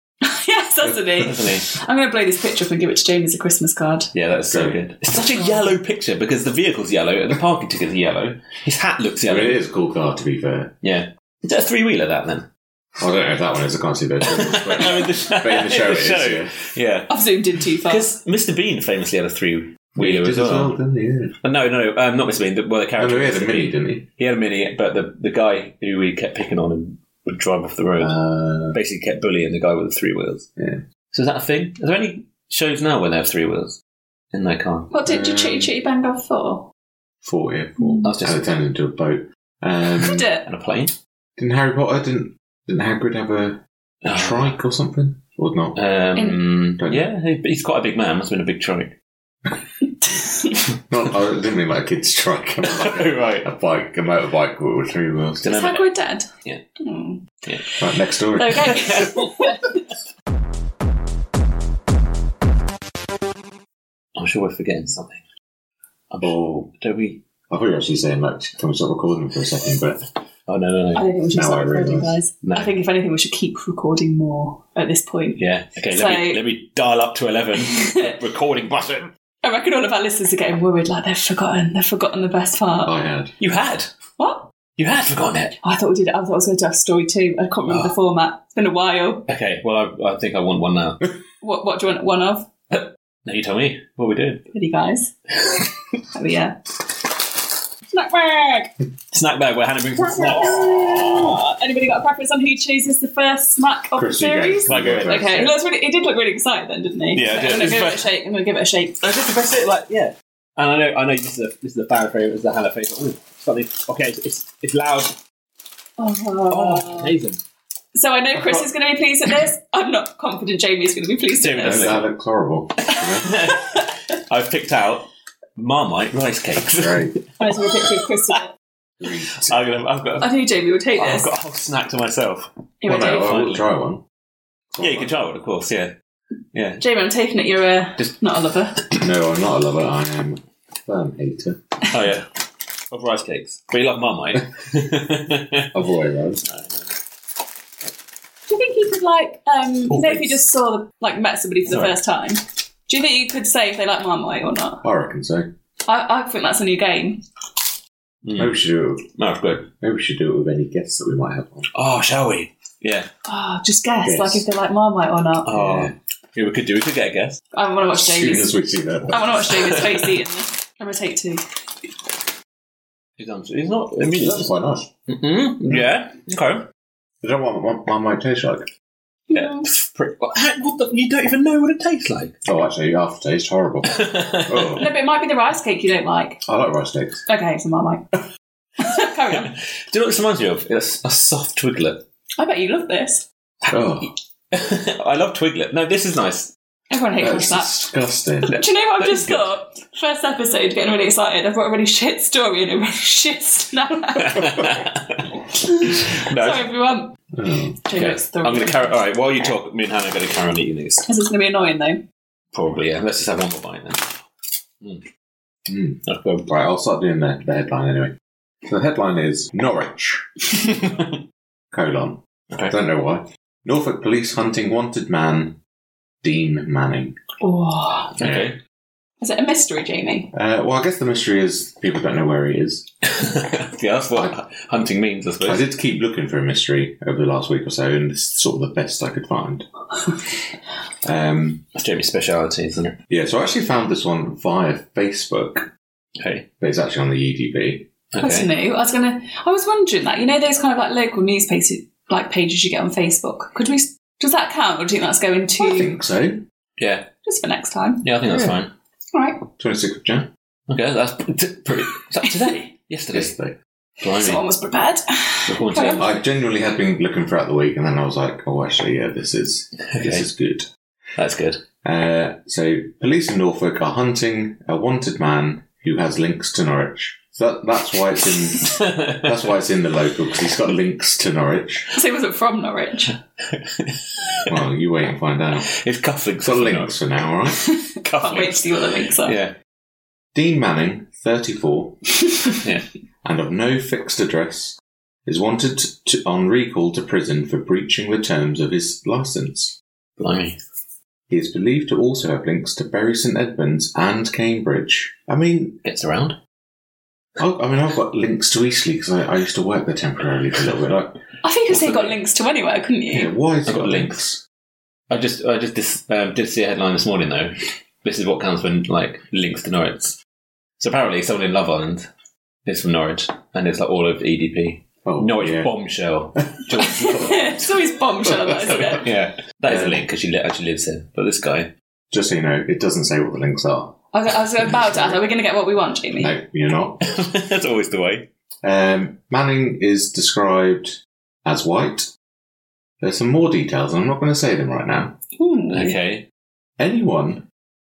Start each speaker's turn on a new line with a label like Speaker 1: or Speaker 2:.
Speaker 1: yes, that's it.
Speaker 2: hasn't
Speaker 1: I'm going to blow this picture up and give it to Jamie as a Christmas card.
Speaker 2: he? Yeah, that's so
Speaker 3: Great.
Speaker 2: good. It's such a yellow picture because the vehicle's yellow and the parking ticket's yellow. His hat looks
Speaker 3: I
Speaker 2: yellow.
Speaker 3: mean, it is a cool car, to be fair.
Speaker 2: Yeah. Is that a three wheeler that then?
Speaker 3: I don't know if that one is. I can't see those. But,
Speaker 2: No, in the show.
Speaker 3: but in the
Speaker 2: in
Speaker 3: show, it is. Yeah.
Speaker 2: Yeah.
Speaker 1: I've zoomed in too far.
Speaker 2: Because Mr. Bean famously had a three
Speaker 3: He
Speaker 2: wheeler
Speaker 3: did
Speaker 2: as well.
Speaker 3: didn't he? Yeah.
Speaker 2: Uh, No, no, um, not Mr. Bean. The, well, the
Speaker 3: No,
Speaker 2: character.
Speaker 3: no, he had a
Speaker 2: Mr.
Speaker 3: mini,
Speaker 2: Bean.
Speaker 3: didn't he?
Speaker 2: He had a mini, but the, the guy who we kept picking on and would drive off the road
Speaker 3: Uh,
Speaker 2: basically kept bullying the guy with the three wheels.
Speaker 3: Yeah.
Speaker 2: So is that a thing? Are there any shows now where they have three wheels in their car?
Speaker 1: what did you
Speaker 3: Um,
Speaker 1: chitty chitty bang off for?
Speaker 3: four, yeah, four.
Speaker 2: I was
Speaker 3: And it
Speaker 2: just
Speaker 3: turned into a boat. Um,
Speaker 1: Did it?
Speaker 2: and a plane.
Speaker 3: didn't Harry Potter? Didn't didn't Hagrid have a trike or something? Or not?
Speaker 2: Um,
Speaker 3: Don't-
Speaker 2: yeah, he- he's quite a big man. Must have been a big trike.
Speaker 3: Not, I didn't mean like a kid's trike. I meant like a,
Speaker 2: right.
Speaker 3: a bike, a motorbike with three wheels.
Speaker 1: Is Hagrid dead?
Speaker 2: Yeah.
Speaker 1: Hmm.
Speaker 3: Right, next story.
Speaker 1: There we go.
Speaker 2: I'm sure we're forgetting something. I'm sure.
Speaker 3: Oh,
Speaker 2: Don't we?
Speaker 3: I thought you were actually saying like, can we stop recording for a second? But
Speaker 2: Oh no, no,
Speaker 1: I
Speaker 2: no.
Speaker 1: don't think we should
Speaker 3: Now
Speaker 1: stop
Speaker 3: I
Speaker 1: recording,
Speaker 3: realise.
Speaker 1: guys.
Speaker 2: No.
Speaker 1: I think if anything, we should keep recording more at this point.
Speaker 2: Yeah. Okay. Let, me,
Speaker 1: So-
Speaker 2: let me dial up to eleven. Recording button.
Speaker 1: I reckon all of our listeners are getting worried, like they've forgotten, they've forgotten the best part.
Speaker 3: I had.
Speaker 2: You had.
Speaker 1: What?
Speaker 2: You had forgotten it.
Speaker 1: Oh, I thought we did. I thought I was going to have story two. I can't remember the format. It's been a while.
Speaker 2: Okay. Well, I, I think I want one now.
Speaker 1: What? What do you want? One of?
Speaker 2: now you tell me what we doing.
Speaker 1: Really, guys? oh yeah. Snack bag.
Speaker 2: Snack bag. Where Hannah brings the snacks.
Speaker 1: Anybody got a preference on who chooses the first snack of
Speaker 3: Chris,
Speaker 1: the
Speaker 3: you go.
Speaker 1: series?
Speaker 2: Like, go
Speaker 3: first,
Speaker 1: Oh, Okay, he,
Speaker 3: yeah.
Speaker 1: looks really, he did look really excited then, didn't he?
Speaker 2: Yeah, I
Speaker 1: So I'm
Speaker 2: did.
Speaker 1: gonna give it a shake. I'm gonna give it a shake.
Speaker 2: That's just the best bit, like, yeah. And I know, I know this is a, this is a fan favourite, this is a Hannah favourite. Ooh, something, okay, it's, it's, it's loud. Oh, amazing.
Speaker 1: So I know Chris is going to be pleased at this. I'm not confident Jamie's going to be pleased at
Speaker 2: Jamie doesn't
Speaker 1: this.
Speaker 2: know.
Speaker 3: That looks horrible.
Speaker 2: I've picked out Marmite rice cakes.
Speaker 3: Great.
Speaker 1: I just want a picture of Chris. with it.
Speaker 2: I'm gonna, I've, got,
Speaker 1: I knew Jamie would hate
Speaker 2: I've
Speaker 1: this.
Speaker 2: got a whole snack to myself.
Speaker 1: Anyway,
Speaker 3: well, no,
Speaker 1: Jamie.
Speaker 3: I
Speaker 2: Finally.
Speaker 3: will try one.
Speaker 2: Yeah, you can try one, of course, yeah. Yeah.
Speaker 1: Jamie, I'm taking it you're uh,
Speaker 2: Just-
Speaker 1: not a lover.
Speaker 3: No, I'm not a lover. I am a firm hater.
Speaker 2: Oh, yeah. of rice cakes. But you love Marmite.
Speaker 3: Other way around.
Speaker 1: Do you think you could like um you know if you
Speaker 2: Always.
Speaker 1: just saw like met somebody for the
Speaker 2: Sorry.
Speaker 1: first time? Do you think you could say if they like Marmite or not?
Speaker 3: I reckon so.
Speaker 1: I, I think that's a new game.
Speaker 2: Mm.
Speaker 3: Maybe we should do it.
Speaker 2: No, it's good.
Speaker 3: Maybe we should do it with any guests that we might have on.
Speaker 2: Oh, shall we? Yeah.
Speaker 1: Oh, just guess,
Speaker 3: Yes.
Speaker 1: like if they like Marmite or not.
Speaker 2: Oh.
Speaker 3: Yeah.
Speaker 2: Yeah. we could do. We could get a guess.
Speaker 1: I want to watch Oh.
Speaker 3: As soon
Speaker 1: Jamie's.
Speaker 3: as we see that.
Speaker 1: I want to watch Jamie's face eating. I'm gonna take two.
Speaker 2: He's not. He's not. I mean,
Speaker 3: That's quite nice.
Speaker 2: mm-hmm. yeah. Okay.
Speaker 3: I don't want what my might taste like.
Speaker 2: Yeah. Prick. What what the? You don't even know what it tastes like.
Speaker 3: Oh, actually, aftertaste horrible. oh,
Speaker 1: No, but it might be the rice cake you don't like.
Speaker 3: I like rice cakes.
Speaker 1: Okay, so Marmite. Carry on.
Speaker 2: Do you know what this reminds me of? It's a soft twiglet.
Speaker 1: I bet you love this.
Speaker 3: Oh,
Speaker 2: I love twiglet. No, this is nice.
Speaker 1: Everyone hates
Speaker 3: that's
Speaker 1: that.
Speaker 3: disgusting.
Speaker 1: Do you know what I've
Speaker 2: that is
Speaker 1: just
Speaker 2: good.
Speaker 1: got? First episode, getting really excited. I've got a really shit story and a really shit snap. Sorry,
Speaker 2: no,
Speaker 1: everyone.
Speaker 3: Oh.
Speaker 2: okay.
Speaker 1: It's the-
Speaker 2: I'm going to carry. All right, while you talk, me and Hannah are going to carry on eating these.
Speaker 1: This is going to be annoying, though.
Speaker 2: Probably, yeah. Let's just have one more bite then. Mm.
Speaker 3: Mm.
Speaker 2: That's good.
Speaker 3: Right, I'll start doing the, the headline anyway. So the headline is Norwich,
Speaker 2: Mm.
Speaker 3: colon.
Speaker 2: Okay.
Speaker 3: I don't know why. Norfolk police hunting wanted man, Dean Manning.
Speaker 1: Oh.
Speaker 2: okay.
Speaker 1: Is it a mystery, Jamie?
Speaker 3: Uh, well, I guess the mystery is people don't know where he is.
Speaker 2: yeah, that's what hunting means, I
Speaker 3: I
Speaker 2: suppose.
Speaker 3: did keep looking for a mystery over the last week or so, and this is sort of the best I could find. um,
Speaker 2: That's Jamie's speciality, isn't it?
Speaker 3: yeah, so I actually found this one via Facebook,
Speaker 2: Okay.
Speaker 3: but it's actually on the E UDB.
Speaker 1: That's
Speaker 2: Okay.
Speaker 1: new. I was going to. I was wondering that. You know those kind of like local news pages, like pages you get on Facebook. Could we? s- Does that count, or do you think that's going
Speaker 3: I
Speaker 1: to
Speaker 3: think so.
Speaker 2: Yeah.
Speaker 1: just for next time?
Speaker 2: Yeah, I think that's
Speaker 3: Yeah.
Speaker 2: fine.
Speaker 1: All right.
Speaker 3: 26th of Jan,
Speaker 2: Okay, that's p- t- pretty. Is that today? Yesterday.
Speaker 3: yesterday.
Speaker 2: Blimey.
Speaker 1: Someone was prepared.
Speaker 2: Look forward to
Speaker 3: I genuinely had been looking throughout the week, and then I was like, oh, actually, yeah, this is,
Speaker 2: it.
Speaker 3: this
Speaker 2: Okay.
Speaker 3: is good.
Speaker 2: That's good.
Speaker 3: Uh, so police in Norfolk are hunting a wanted man who has links to Norwich. So that, that's why it's in. that's why it's in the local because he's got links to Norwich.
Speaker 1: so he wasn't from Norwich.
Speaker 3: Well, you wait and find out.
Speaker 2: It's cufflinks.
Speaker 3: He's got links for now, all right?
Speaker 1: Can't wait to
Speaker 2: Cufflinks.
Speaker 1: see what the links are.
Speaker 2: Yeah.
Speaker 3: Dean Manning, thirty-four,
Speaker 2: Yeah.
Speaker 3: and of no fixed address, is wanted to, on recall to prison for breaching the terms of his license.
Speaker 2: Blimey.
Speaker 3: He is believed to also have links to Bury St Edmunds and Cambridge. I mean,
Speaker 2: Gets around.
Speaker 3: Oh, I mean, I've got links to Eastleigh because I, I used to work there temporarily for a little bit. Like,
Speaker 1: I think you could say
Speaker 2: What's the
Speaker 1: got
Speaker 2: link?
Speaker 1: links to anywhere, couldn't you?
Speaker 3: yeah, why has it
Speaker 2: I've
Speaker 3: got,
Speaker 2: got
Speaker 3: links?
Speaker 2: I just I just dis, um, did see a headline this morning though. This is what counts when like links to Norwich. So apparently someone in Love Island is from Norwich and it's like all of EDP.
Speaker 3: Oh,
Speaker 2: Norwich
Speaker 3: yeah.
Speaker 2: bombshell. George-
Speaker 1: it's always bombshell, that, isn't it?
Speaker 2: yeah, that is a link because she li- actually lives here. But this guy,
Speaker 3: Just so you know, it doesn't say what the links are.
Speaker 1: I was, I was about to ask, are we going to get what we want, Jamie?
Speaker 3: No, you're not.
Speaker 2: that's always the way.
Speaker 3: Um, Manning is described as white. There's some more details, and I'm not going to say them right now.
Speaker 1: Hmm.
Speaker 2: Okay,
Speaker 3: Anyone